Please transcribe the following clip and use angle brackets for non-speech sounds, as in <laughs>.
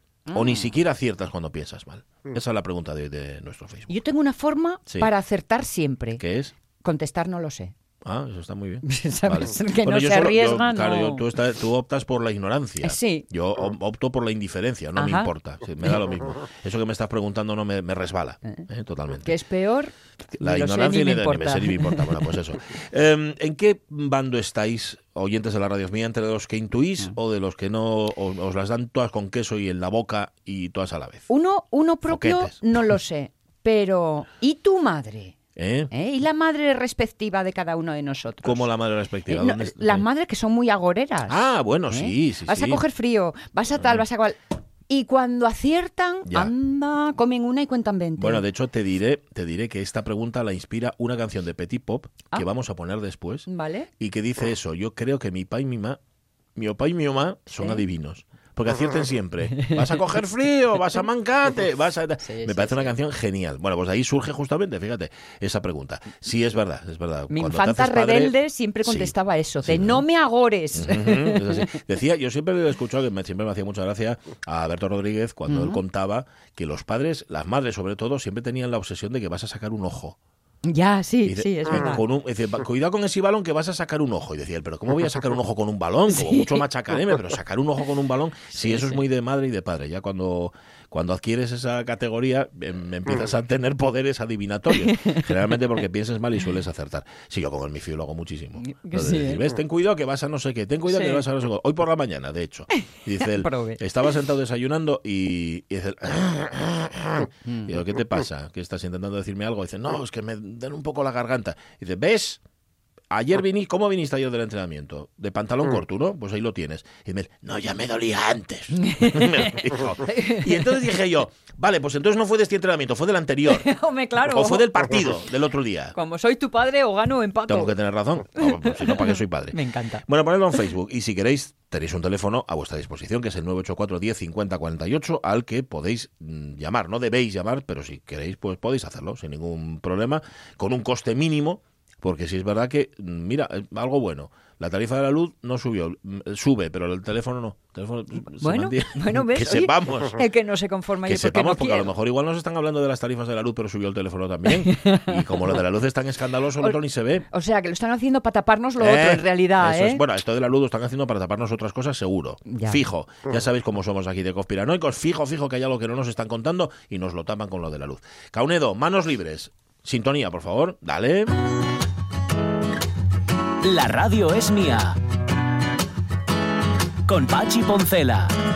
¿O ni siquiera aciertas cuando piensas mal? Esa es la pregunta de, de nuestro Facebook. Yo tengo una forma Sí. para acertar siempre. ¿Qué es? Contestar no lo sé. Ah, eso está muy bien. <laughs> ¿Sabes? Que no yo se solo- yo- arriesga, claro, no- yo- tú, está- tú optas por la ignorancia. Eh, sí. Yo op- opto por la indiferencia, no me importa. me da lo mismo. Eso que me estás preguntando no me, me resbala. ¿eh? Totalmente. Que es peor, La ni ignorancia ni me importa. ni me importa. Bueno, pues eso. <laughs> Em, ¿En qué bando estáis, oyentes de la radio mía, entre los que Mm. intuís o de los que no os las dan todas con queso y en la boca y todas a la vez? Uno, uno propio Foquetes. no lo sé, pero ¿y tu madre? ¿Eh? ¿Eh? ¿Y la madre respectiva de cada uno de nosotros? ¿Cómo la madre Eh, respectiva? no, ¿Dónde está? las madres que son muy agoreras. Ah, bueno, ¿eh? sí, sí, Vas sí. a coger frío, vas a tal, vas a cual. Y cuando aciertan, Ya. anda, comen una y cuentan 20. Bueno, de hecho te diré, te diré que esta pregunta la inspira una canción de Petit Pop que Ah. vamos a poner después ¿Vale? y que dice eso. Yo creo que mi pa y mi ma, mi opa y mi mamá son adivinos. Porque acierten siempre. Vas a coger frío, vas a mancate, <laughs> vas a... Sí, Me sí, parece una canción genial. Bueno, pues de ahí surge justamente, fíjate, esa pregunta. Sí, es verdad, es verdad. Mi Cuando infanta padre- rebelde siempre Sí. contestaba eso, Sí, de ¿no? no me agores. Ujú, es así. Decía, yo siempre le he escuchado que me- siempre me hacía mucha gracia a Alberto Rodríguez cuando él contaba que los padres, las madres sobre todo, siempre tenían la obsesión de que vas a sacar un ojo. Ya, sí, sí, es "Ah, verdad. con un- dice, "Va- cuidado con ese balón que vas a sacar un ojo. Y decía él, pero ¿cómo voy a sacar un ojo con un balón? Como <laughs> mucho machacareme, pero sacar un ojo con un balón, <laughs> sí, eso es muy de madre y de padre. Ya cuando, cuando adquieres esa categoría, em, empiezas a tener poderes adivinatorios. <laughs> Generalmente porque pienses mal y sueles acertar. Sí, yo con el mifio lo hago muchísimo. De sí, decir, ¿eh? ¿ves? Ten cuidado que vas a no sé qué, ten cuidado Sí. que vas a no sé qué. Hoy por la mañana, de hecho. <laughs> Y dice él, estaba sentado desayunando y, y dice él, <laughs> Mm. y digo, ¿qué te pasa? ¿Que estás intentando decirme algo? dice, no, es que me dan un poco la garganta. Y dice, ¿ves? Ayer viniste, ¿cómo viniste ayer del entrenamiento? De pantalón corto, ¿no? Pues ahí lo tienes. Y me dice, no, ya me dolía antes. <laughs> Me dijo. y entonces dije yo, vale, pues entonces no fue de este entrenamiento, fue del anterior. <laughs> Hombre, claro. O fue del partido del otro día. Como soy tu padre, o gano o empato. Tengo que tener razón. No, pues si no, ¿para qué soy padre? <laughs> Me encanta. Bueno, ponedlo en Facebook y si queréis tenéis un teléfono a vuestra disposición que es el 984 10 50 48 al que podéis mm, llamar. No debéis llamar, pero si queréis pues podéis hacerlo sin ningún problema, con un coste mínimo, porque si es verdad que, mm, mira, eh, algo bueno, la tarifa de la luz no subió, mm, sube, pero el teléfono no. El teléfono se Bueno, bueno, <laughs> ves. que Oye, sepamos. El que no se conforma y Que porque sepamos, no porque a lo mejor igual nos están hablando de las tarifas de la luz, pero subió el teléfono también. <laughs> Y como lo de la luz es tan escandaloso, el otro ni se ve. O sea, que lo están haciendo para taparnos lo ¿Eh? otro, en realidad, Eso ¿eh? es- bueno, esto de la luz lo están haciendo para taparnos otras cosas, seguro. Ya. Fijo. Ya sabéis cómo somos aquí de conspiranoicos. Fijo, fijo que hay algo que no nos están contando y nos lo tapan con lo de la luz. Caunedo, manos libres. Sintonía, por favor. Dale. La radio es mía. Con Pachi Poncela.